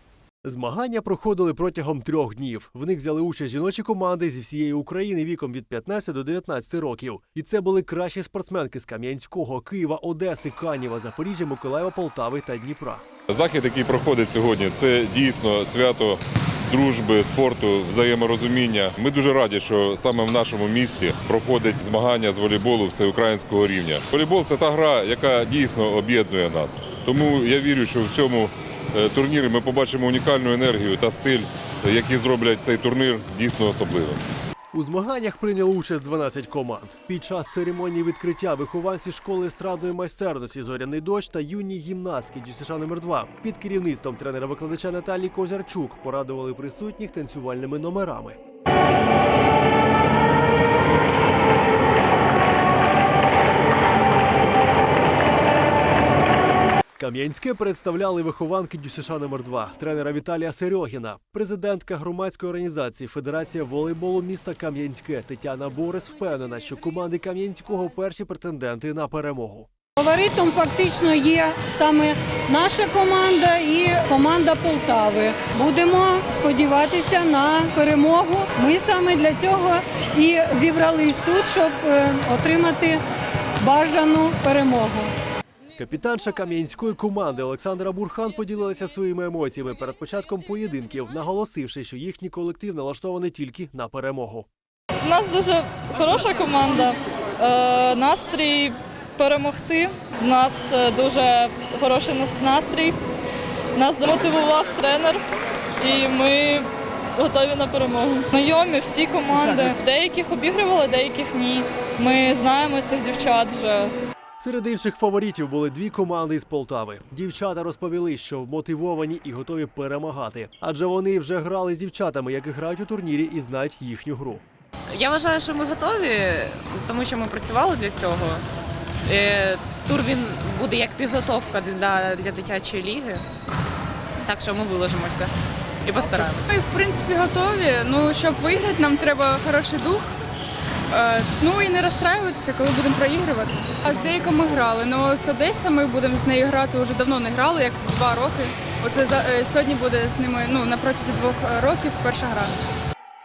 Змагання проходили протягом трьох днів. В них взяли участь жіночі команди зі всієї України віком від 15 до 19 років. І це були кращі спортсменки з Кам'янського, Києва, Одеси, Канєва, Запоріжжя, Миколаєва, Полтави та Дніпра. Захід, який проходить сьогодні, це дійсно свято дружби, спорту, взаєморозуміння. Ми дуже раді, що саме в нашому місті проходить змагання з волейболу всеукраїнського рівня. Волейбол це та гра, яка дійсно об'єднує нас. Тому я вірю, що в цьому е, турнірі ми побачимо унікальну енергію та стиль, які зроблять цей турнір дійсно особливим. У змаганнях прийняло участь 12 команд. Під час церемонії відкриття вихованці школи естрадної майстерності Зоряний дощ та юні гімнастки ДЮСШ номер 2 під керівництвом тренера-викладача Наталії Козярчук порадували присутніх танцювальними номерами. Кам'янське представляли вихованки ДЮСШ номер 2 тренера Віталія Серьогіна, президентка громадської організації Федерація волейболу міста Кам'янське Тетяна Борис впевнена, що команди Кам'янського перші претенденти на перемогу. Фаворитом фактично є саме наша команда і команда Полтави. Будемо сподіватися на перемогу. Ми саме для цього і зібрались тут, щоб е, отримати бажану перемогу. Капітанша кам'янської команди Олександра Бурхан поділилася своїми емоціями перед початком поєдинків, наголосивши, що їхній колектив налаштований тільки на перемогу. У нас дуже хороша команда, е, настрій перемогти. У нас е, дуже хороший нас- настрій. Нас замотивував тренер, і ми готові на перемогу. Знайомі всі команди. Деяких обігрували, деяких ні. Ми знаємо цих дівчат вже. Серед інших фаворитів були дві команди із Полтави. Дівчата розповіли, що мотивовані і готові перемагати, адже вони вже грали з дівчатами, які грають у турнірі і знають їхню гру. Я вважаю, що ми готові, тому що ми працювали для цього. Е, Тур він буде як підготовка для, для дитячої ліги. Так що ми виложимося і постараємося. Ми, в принципі, готові. Ну, щоб виграти, нам треба хороший дух. Е, Ну і не розстраюватися, коли будемо проігрувати. А з деякими грали. Ну з Одеса ми будемо з нею грати вже давно не грали, як два роки. Оце за е, сьогодні буде з ними ну на протязі двох е, років перша гра.